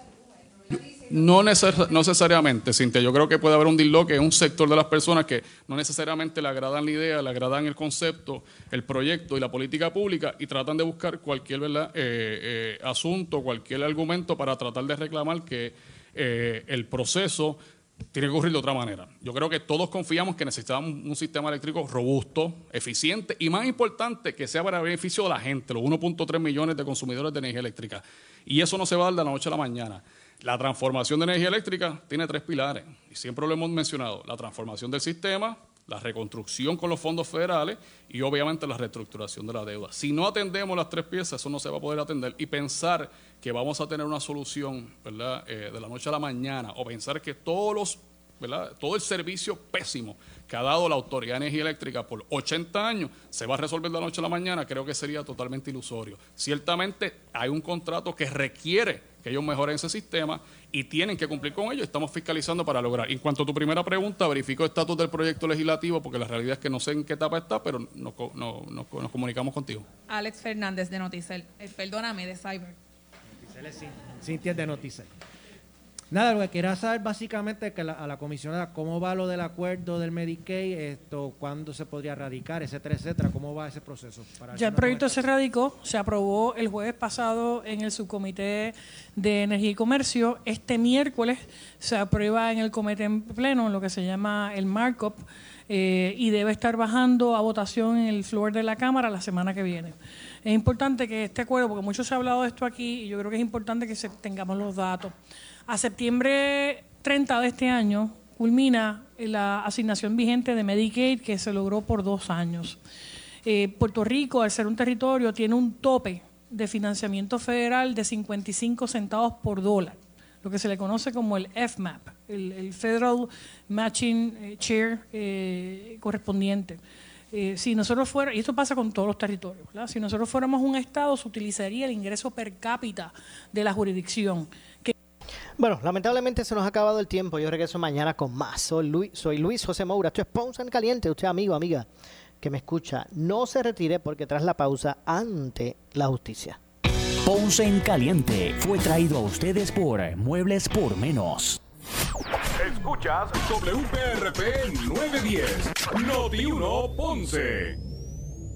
No, neces- no necesariamente, Cintia. Yo creo que puede haber un disloque en un sector de las personas que no necesariamente le agradan la idea, le agradan el concepto, el proyecto y la política pública y tratan de buscar cualquier ¿verdad? Eh, eh, asunto, cualquier argumento para tratar de reclamar que eh, el proceso tiene que ocurrir de otra manera. Yo creo que todos confiamos que necesitamos un sistema eléctrico robusto, eficiente y más importante que sea para beneficio de la gente, los 1.3 millones de consumidores de energía eléctrica. Y eso no se va a dar de la noche a la mañana. La transformación de energía eléctrica tiene tres pilares y siempre lo hemos mencionado. La transformación del sistema, la reconstrucción con los fondos federales y obviamente la reestructuración de la deuda. Si no atendemos las tres piezas, eso no se va a poder atender. Y pensar que vamos a tener una solución ¿verdad? Eh, de la noche a la mañana o pensar que todos los, ¿verdad? todo el servicio pésimo que ha dado la Autoridad de Energía Eléctrica por 80 años se va a resolver de la noche a la mañana, creo que sería totalmente ilusorio. Ciertamente hay un contrato que requiere que ellos mejoren ese sistema y tienen que cumplir con ello. Estamos fiscalizando para lograr. En cuanto a tu primera pregunta, verifico el estatus del proyecto legislativo porque la realidad es que no sé en qué etapa está, pero nos, co- no- nos- nos comunicamos contigo. Alex Fernández de Noticel. Eh, perdóname, de Cyber. Cintia es de Noticias. Nada, lo que quería saber básicamente que la- a la comisionada cómo va lo del acuerdo del Medicaid, esto, cuándo se podría radicar, etcétera, etcétera, cómo va ese proceso. Para Ya el proyecto se radicó, se aprobó el jueves pasado en el subcomité de Energía y Comercio. Este miércoles se aprueba en el comité en pleno, lo que se llama el markup, eh, y debe estar bajando a votación en el floor de la Cámara la semana que viene. Es importante que este acuerdo, porque mucho se ha hablado de esto aquí, y yo creo que es importante que se- tengamos los datos. A septiembre 30 de este año culmina la asignación vigente de Medicaid que se logró por dos años. Eh, Puerto Rico, al ser un territorio, tiene un tope de financiamiento federal de 55 centavos por dólar, lo que se le conoce como el FMAP, el, Federal Matching Share eh, correspondiente. Eh, si nosotros fuera, y esto pasa con todos los territorios, si nosotros fuéramos un estado, se utilizaría el ingreso per cápita de la jurisdicción. Que Bueno, lamentablemente se nos ha acabado el tiempo. Yo regreso mañana con más. Soy Luis, soy Luis José Moura. Esto es Ponce en Caliente. Usted, amigo, amiga, que me escucha, no se retire porque tras la pausa, ante la justicia. Ponce en Caliente fue traído a ustedes por Muebles por Menos. Escuchas WPRP 910, Noti 1 Ponce.